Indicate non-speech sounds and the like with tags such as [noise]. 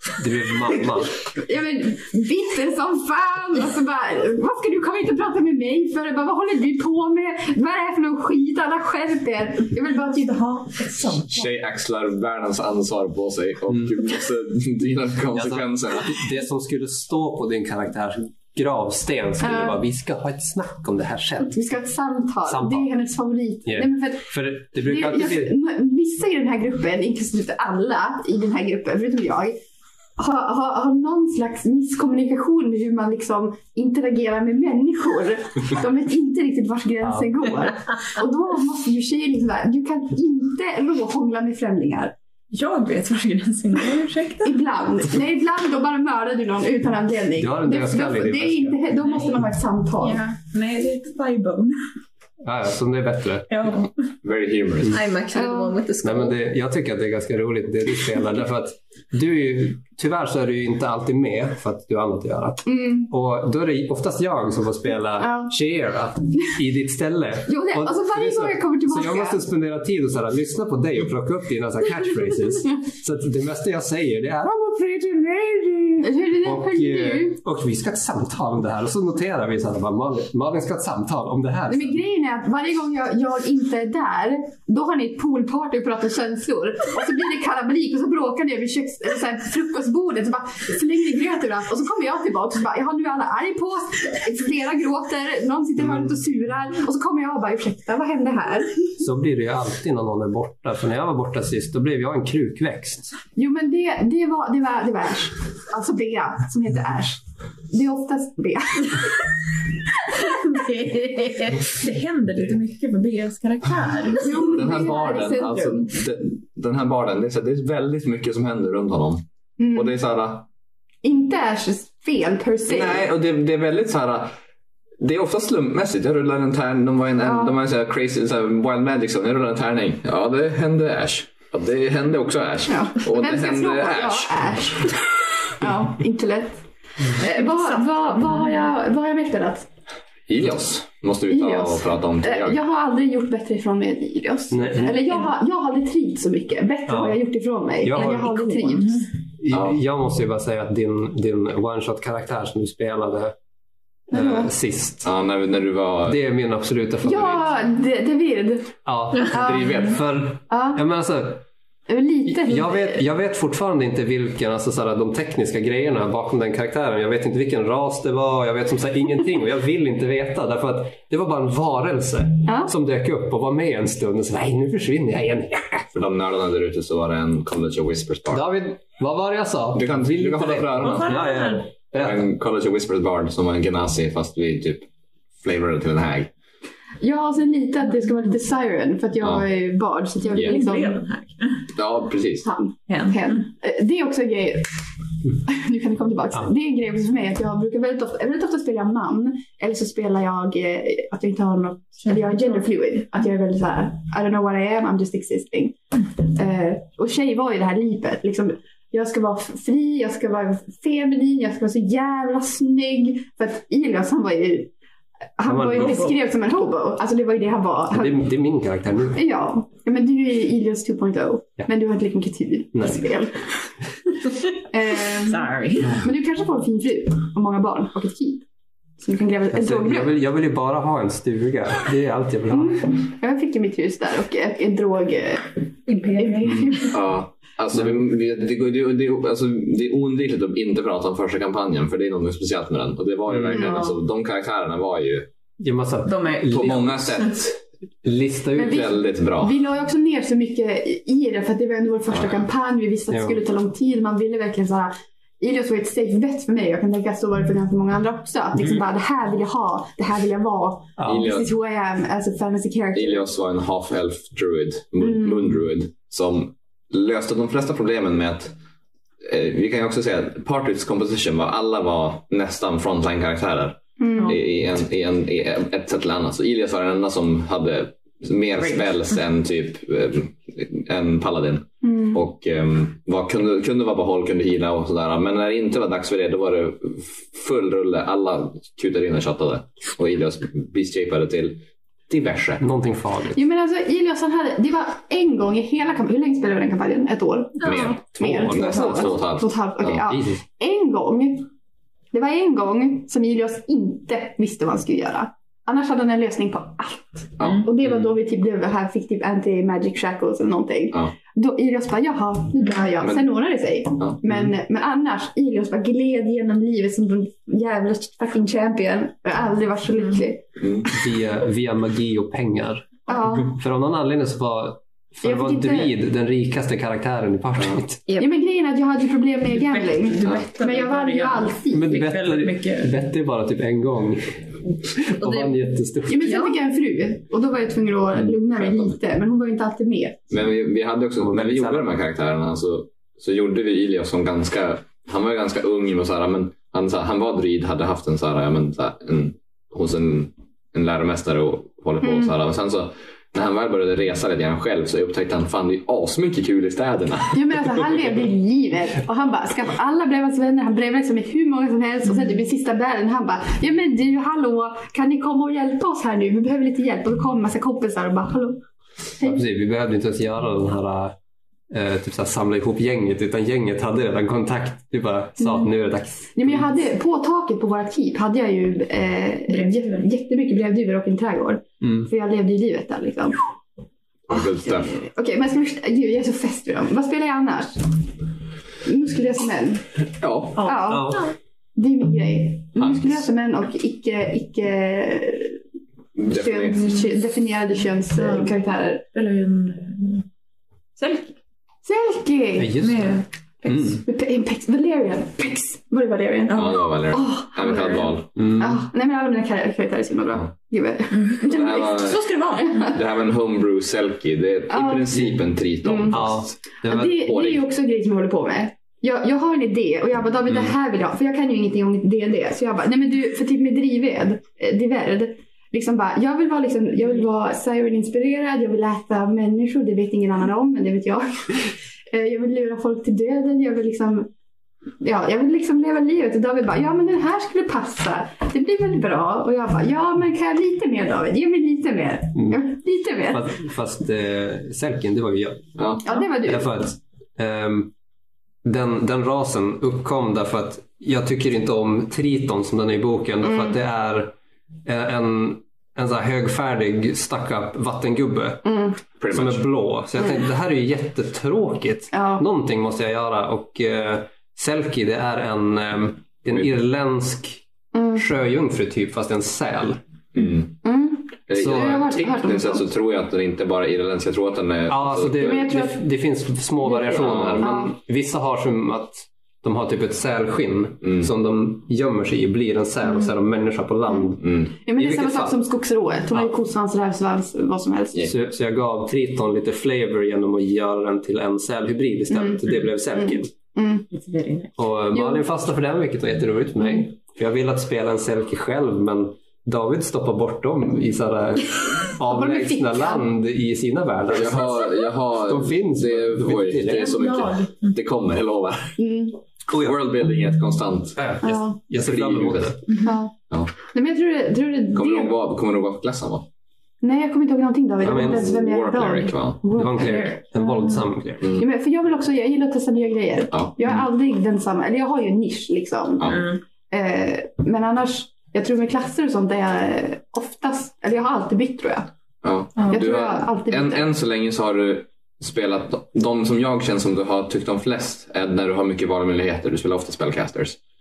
Du är mamma. Jag men, bitter som fan! Och så bara, vad ska du komma hit och prata med mig för? Jag Bara, vad håller du på med? Vad är det här för någon skit? Alla skärp er! Jag vill bara typ Jaha, ett sånt. Tjej axlar världens ansvar på sig och Mm. måste dina konsekvenser. Det som skulle stå på din karaktärs gravsten skulle Ja. vara vi ska ha ett snack om det här sen. vi ska ha ett samtal. Samtal. Det är hennes favorit. Yeah. Nej, men för att För det Det, brukar jag, alltid bli... vissa i den här gruppen, inklusive alla i den här gruppen, förutom jag, har, har, har någon slags misskommunikation med hur man liksom interagerar med [laughs] människor. De vet inte riktigt vars gränsen går. Och då måste ju tjejer liksom där, du kan inte råhångla med främlingar. Jag vet var gränsen går, ursäkta. Ibland. Nej, ibland då bara mördar du någon utan anledning. Du har en Det- dödskalle i då- din det är väska. inte, Då måste man ha ett samtal. Ja. Nej, det är ett thigh-bone. Ja, ja, som det är bättre. Ja. Very humorous. I'm actually the one with the Nej, skull. men det, jag tycker att det är ganska roligt det du spelar. därför att du är ju, tyvärr så är du ju inte alltid med för att du har annat att göra. Mm. Och då är det oftast jag som får spela Ja. Cheera i ditt ställe. [laughs] Jo, det, Och- alltså varje så- gång jag kommer tillbaka. Så jag måste spendera tid och så här, lyssna på dig och plocka upp dina så här catchphrases. så att det mesta jag säger det är I'm a pretty lady. Hur Och, höll du? eh, och vi ska ha ett samtal om det här. Och så noterar vi så här, bara, Malin, Malin ska ha ett samtal om det här. Nej, men grejen är att varje gång jag, jag inte är där, då har ni ett poolparty och pratar känslor. Och så blir det kalabalik och så bråkar ni över köks, eller så här, frukostbordet och bara slänger ni gröt överallt. Och så kommer jag tillbaka och så bara, jaha nu är alla arg på oss. Flera gråter, någon sitter i hörnet och surar. Och så kommer jag och bara, ursäkta vad hände här? Så blir det ju alltid när någon är borta. För när jag var borta sist, då blev jag en krukväxt. Jo men det, det var, det var, det var Ash. Alltså Bea, som heter Ash. Det är oftast Bea. det... Det händer lite mycket med BS karaktär. Jo, men Den Bea här är i barden, centrum. alltså, den, den här barden, det är, så, det är väldigt mycket som händer runt honom. Mm. Och det är så här, Inte Ashs fel per se. nej, och det, det är väldigt så här. Det är ofta slumpmässigt. Jag rullar en tärning, de var en, Ja. de var en så här crazy, så här wild magic, zone. jag rullar en tärning. Ja, det hände Ash. Ja, det hände också Ash. Ja. Och Vem det ska jag slå på? hände Ash. Ash. Ja, Ash. ja, inte lätt. Eh, vad, vad, vad har jag, vad har jag mer spelat? Ilios måste vi ta Ilios. och prata om. Eh, tycker jag. jag har aldrig gjort bättre ifrån mig än Ilios. Nej. Eller jag har, jag har aldrig trivts så mycket. Bättre Mm. Ja. har jag gjort ifrån mig. Jag men har jag har aldrig ikon. trivts. Ja. Jag måste ju bara säga att din, din one-shot-karaktär som du spelade eh, Mhm. sist. Ja, när, när du var Det är min absoluta favorit. Ja, D- David. Ja. drivet. För, Ja, ja, men alltså, lite. jag, vet, jag vet fortfarande inte vilken, alltså, så här, de tekniska grejerna bakom den karaktären. Jag vet inte vilken ras det var och jag vet som sagt ingenting. Och jag vill inte veta därför att det var bara en varelse Ja. som dök upp och var med en stund. Och så, Nej, nu försvinner jag igen. För de nördarna där ute så var det en College of Whispers bar. David, vad var det jag sa? Du kan, du kan hålla för Vad öronen. fan Ja, är det ja, ja. här? Berätta. En College of Whispers bar som var en genasi fast vi typ flavorade till en hag. Ja, och sen lite att det ska vara lite siren för att jag Ja. är bard. Så att jag vill Yeah. Det blev liksom... den här. Ja, precis. Han, Hen. hen. Eh, Det är också en [laughs] grej. Nu kan ni komma tillbaka. Ja. Det är en grej också för mig att jag brukar väldigt ofta, väldigt ofta spela man. Eller så spelar jag eh, att jag inte har något Eller jag är genderfluid. Att jag är väldigt såhär, I don't know what I am, I'm just existing. Eh, och tjej var ju det här lipet. Liksom, jag ska vara f- fri, jag ska vara feminin, jag ska vara så jävla snygg. För att Ilias han var ju Han Han var var ju en hobo. beskrev som en hobo. Alltså det var ju det han var. Det, Han, är- det är min karaktär nu. ja. ja, men du är ju Ilias 2.0. Ja. Men du har inte lika mycket tid i Nej. spel. Ehm, Sorry. men du kanske får en fin fru och många barn och ett kid. Som du kan gräva ett Alltså, jag, drogbrunn. vill, jag vill ju bara ha en stuga. Det är allt jag vill Mm. ha. Jag fick ju mitt hus där och ett, ett drog... eh, Mm. Imperium. Ja, alltså, vi, vi, det, går- det, det, alltså det är oundvikligt att inte prata om första kampanjen för det är något speciellt med den. Och det var ju Mm. verkligen, Ja. alltså, de karaktärerna var ju Jag måste De är... på li- många sätt lista Men ut. vi- väldigt bra. Vi la ju också ner så mycket i- i det för att det var ändå vår första Ja. kampanj. Vi visste att det Jo. skulle ta lång tid. Man ville verkligen såhär. Ilios var ett safe bet för mig. Jag kan tänka att så var det för ganska många andra också. Att liksom Mm. bara det här vill jag ha. Det här vill jag vara. Ja. Ilias, This is who I am as a fantasy character. Ilios var en half-elf druid, mun- Mm. mundruid, som löste de flesta problemen med att eh, vi kan ju också säga att Partridge composition var alla var nästan frontline-karaktärer Mm. i, i, en, i, en, i ett sätt eller annat. Så Ilias var den enda som hade mer Right. spells än typ eh, en paladin. Mm. Och ehm, var, kunde, kunde vara på håll, kunde hila och sådär. Men när det inte var dags för det, då var det full rulle. Alla kutade in och tjatade. Och Ilios beastjapade till diverse. Någonting farligt. Jo men alltså Ilios han hade, det var en gång i hela kampanjen. Hur länge spelade vi den kampanjen? Ett år? Mer. Två, Mer? nästan år? två och ett halvt. Två och ett halvt, okej. Ja. ja. Jesus. en gång. Det var en gång som Ilios inte visste vad han skulle göra. Annars hade han en lösning på allt. Ja. Mm. Och det var då vi typ blev här, fick typ anti-magic shackles eller någonting. Ja. Då Ilios bara, jaha, nu dör jag. Men- Sen ordnar det sig. Ja. Mm. Men, men annars, Ilios bara gled genom livet som en jävla fucking champion. Jag har aldrig varit så lycklig. Mm. Via, via magi och pengar. Ja. För av någon anledning så var, för Jag var fick inte- druid den rikaste karaktären i partiet. ja, men grejen är att jag hade ju problem med gambling. Du Ja. berättade Men jag vann ju alltid. Men Fick Betty väldigt mycket. Betty bara typ en gång. [laughs] Och Och det- vann jättestort. Ja, men sen Ja. fick jag en fru och då var jag tvungen att lugna mig lite. Men hon var ju inte alltid med. Men vi, vi hade också, Mm. när vi gjorde de här karaktärerna så, så gjorde vi Ilias som ganska, han var ju ganska ung och så här, men han, så här, han var druid, hade haft en så här, ja, men, så här en, hos en, en läromästare och håller på Mm. och så här. Men sen så när han väl började resa lite grann själv så upptäckte han fan det är asmycket kul i städerna. Jag menar alltså, han levde livet och han bara skaffa alla Brevas vänner. Han brevade liksom med hur många som helst och sen typ i sista världen han bara ja men du hallå kan ni komma och hjälpa oss här nu? Vi behöver lite hjälp och då kom en massa kompisar och bara hallå. Ja, precis. Vi behövde inte ens göra den här eh, typ så här, samla ihop gänget utan gänget hade redan kontakt. Du bara sa att nu är det dags. Nej, men jag hade, på taket på vårt keep hade jag ju eh, Brevduvor. jättemycket brevduvor och en trädgård. Mm. För jag levde ju livet där liksom. Och good Eh, stuff. Okej men jag, ska, gud, jag är så fäst vid dem. Vad spelar jag annars? Muskulösa Ja, Ja. Ja. Det är min Mm. grej. Hans. Muskulösa män och icke, icke definitivt. köns, kö- definierade Mm. könskaraktärer. Eller en... eh, Selkie. Ja, Selkie! just det. Med Mm. Med pe- en Pex. Valerian. Pex. Var det Valerian? Ja. Ja. Ja, det var Valerie. Oh, Han hade ett val. Mm. nej men alla mina kar- karaktärer är så himla bra. Gud vad... Mm. [laughs] Det här var, Så ska det vara. det här var en homebrew selkie. Det är Ja. i princip en triton. Mm. Ja. Det Det, var, det är ju också en grej som jag håller på med. Jag, jag har en idé och jag bara David det Mm. här vill jag ha. För jag kan ju ingenting om D&D. Så jag bara, nej men du, för typ med drivved, eh, divärd. Liksom bara, jag vill vara liksom, jag vill vara siren-inspirerad, jag vill äta människor, det vet ingen annan om men det vet [laughs] jag. Eh, jag vill lura folk till döden, jag vill liksom Ja, jag vill liksom leva livet och David bara, ja men den här skulle passa. Det blir väl bra? Och jag bara, ja men kan jag lite mer David? Ge mig lite mer. Mm. Ja, lite mer. fast fast eh, Selkin, det var ju jag. Ja. Ja, det var du. Därför att ehm, den, den rasen uppkom därför att jag tycker inte om Triton som den är i boken. Därför Mm. att det är eh, en, en så här högfärdig stack-up vattengubbe Mm. Pretty som much. är blå. Så jag tänkte det här är ju jättetråkigt. Ja. Någonting måste jag göra och eh, Selkie det är en, ehm, en Mm. irländsk Mm. sjöjungfru typ fast en säl. Mm. Mm. Så- Jag har hört- hört om det. tekniskt sett så tror jag att den inte bara är irländsk. Jag tror att den är... Ja, alltså det, Men jag tror det, att- det finns små variationer. Ja. Men vissa har som att de har typ ett sälskinn Mm. som de gömmer sig i, blir en säl och så är de människa på land. Mm. Ja, men I det är samma sak vilket fall? som skogsrået. Hon har ju Ja. kosvans, rävsvans, vad som helst. Ja. Så, så jag gav Triton lite flavor genom att göra den till en sälhybrid istället. Mm. Och det blev Selkin. Mm. It's very nice. Och eh, Jo. Mm. Malin fastnade för den vilket var jätteroligt för mig. För jag ville att spela en Selkie själv men David stoppar bort dem [laughs] i sådana avlägsna fickan. land i sina världar. Jag har, jag har... De finns. De Det, finns oj, det är så mycket. Jag. Det kommer, jag lovar. Mm. Oh, ja. Worldbuilding är ett konstant. Ja, ja. Ja. Jag ser fram emot det. ja. Ja. Nej, men jag tror det, tror det, Kommer du det... ihåg vad- kommer du ihåg vad klassen var? Nej, jag kommer inte ihåg någonting David. Jag vet inte ens vem jag är War idag. cleric va? Det War var en cleric. En våldsam cleric. Ja, men för jag vill också, jag gillar att testa nya grejer. Ja. Mm. Jag är aldrig densamma, eller jag har ju en nisch liksom. Ja. Mm. Eh, men annars, jag tror med klasser och sånt är jag oftast, eller jag har alltid bytt tror jag. Ja. Jag Du tror jag har- alltid Än, byter. än så länge så har du spelat, de som jag känner som du har tyckt om flest är när du har mycket valmöjligheter. Du spelar ofta spellcasters.